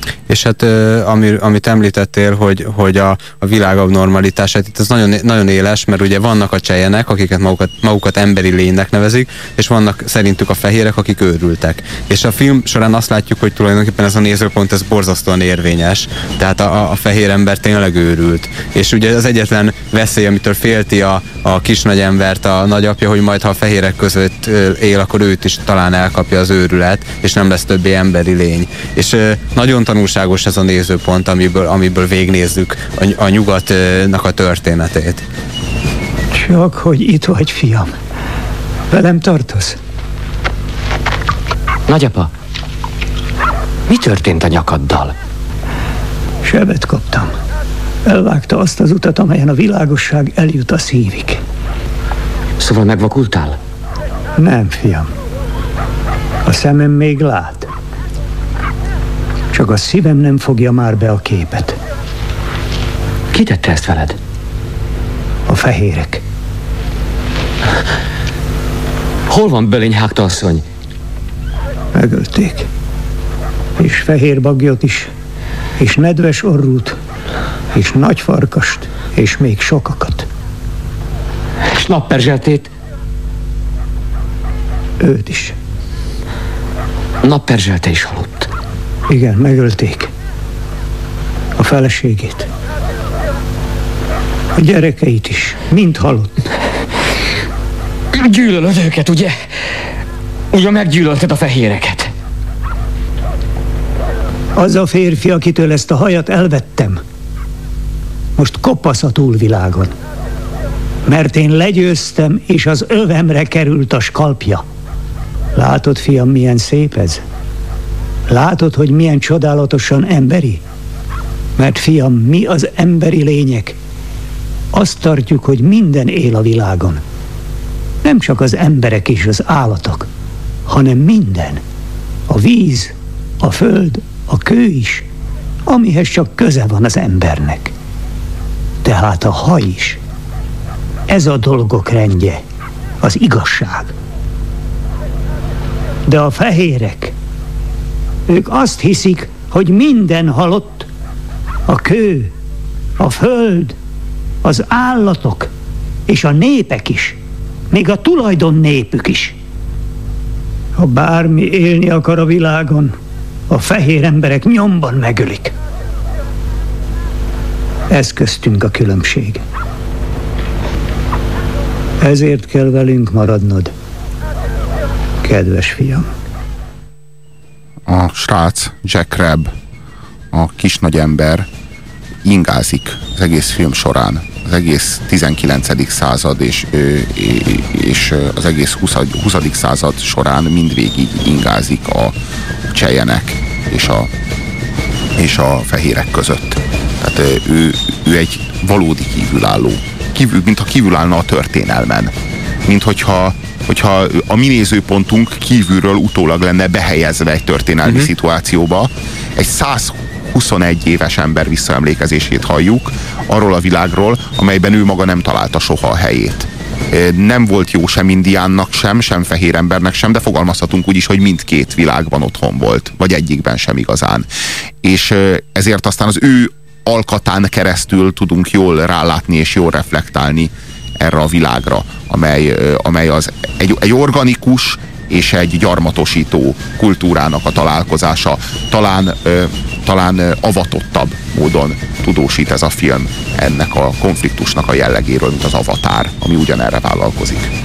És hát ami, amit említettél, hogy, hogy a, a világ abnormalitását, itt ez nagyon, nagyon éles, mert ugye vannak a csejenek, akiket magukat, magukat emberi lénynek nevezik, és vannak szerintük a fehérek, akik őrültek. És a film során azt látjuk, hogy tulajdonképpen ez a nézőpont, ez borzasztóan érvényes. Tehát a, a fehér ember tényleg őrült. És ugye az egyetlen veszély, amitől félti a, a kis nagy embert a nagyapja, hogy majd ha a fehérek között él, akkor őt is talán elkapja az őrület, és nem lesz többé emberi lény. És nagyon tanulságos ez a nézőpont, amiből, amiből végnézzük a, a nyugatnak a történetét. Csak, hogy itt vagy, fiam. Velem tartoz? Nagyapa, mi történt a nyakaddal? Sebet kaptam. Elvágta azt az utat, amelyen a világosság eljut a szívig. Szóval megvakultál? Nem, fiam. A szemem még lát. Csak a szívem nem fogja már be a képet. Ki tette ezt veled? A fehérek. Hol van Bölényhágta asszony? Megölték. És fehér bagyot is. És nedves orrút. És nagy farkast. És még sokakat. És napperzseltét? Őt is. Napperzselte is halott. Igen, megölték. A feleségét. A gyerekeit is. Mind halott. Gyűlölöd őket, ugye? Ugye meggyűlölted a fehéreket? Az a férfi, akitől ezt a hajat elvettem, most kopasz a túlvilágon. Mert én legyőztem, és az övemre került a skalpja. Látod, fiam, milyen szép ez? Látod, hogy milyen csodálatosan emberi? Mert fiam, mi az emberi lények? Azt tartjuk, hogy minden él a világon. Nem csak az emberek és az állatok, hanem minden. A víz, a föld, a kő is, amihez csak köze van az embernek. Tehát a haj is. Ez a dolgok rendje, az igazság. De a fehérek, ők azt hiszik, hogy minden halott. A kő, a föld, az állatok és a népek is. Még a tulajdon népük is. Ha bármi élni akar a világon, a fehér emberek nyomban megölik. Ez köztünk a különbség. Ezért kell velünk maradnod, kedves fiam a srác, Jack Crab, a kis nagy ember ingázik az egész film során. Az egész 19. század és, és az egész 20. 20. század során mindvégig ingázik a csejenek és a, és a fehérek között. Tehát ő, ő egy valódi kívülálló. Kívül, mintha kívülállna a történelmen. Mint hogyha hogyha a mi nézőpontunk kívülről utólag lenne behelyezve egy történelmi uh-huh. szituációba, egy 120 21 éves ember visszaemlékezését halljuk arról a világról, amelyben ő maga nem találta soha a helyét nem volt jó sem indiánnak sem, sem fehér embernek sem, de fogalmazhatunk úgy is, hogy mindkét világban otthon volt, vagy egyikben sem igazán. És ezért aztán az ő alkatán keresztül tudunk jól rálátni és jól reflektálni erre a világra, amely, amely az egy, egy organikus és egy gyarmatosító kultúrának a találkozása. Talán, talán avatottabb módon tudósít ez a film ennek a konfliktusnak a jellegéről, mint az avatár, ami ugyanerre vállalkozik.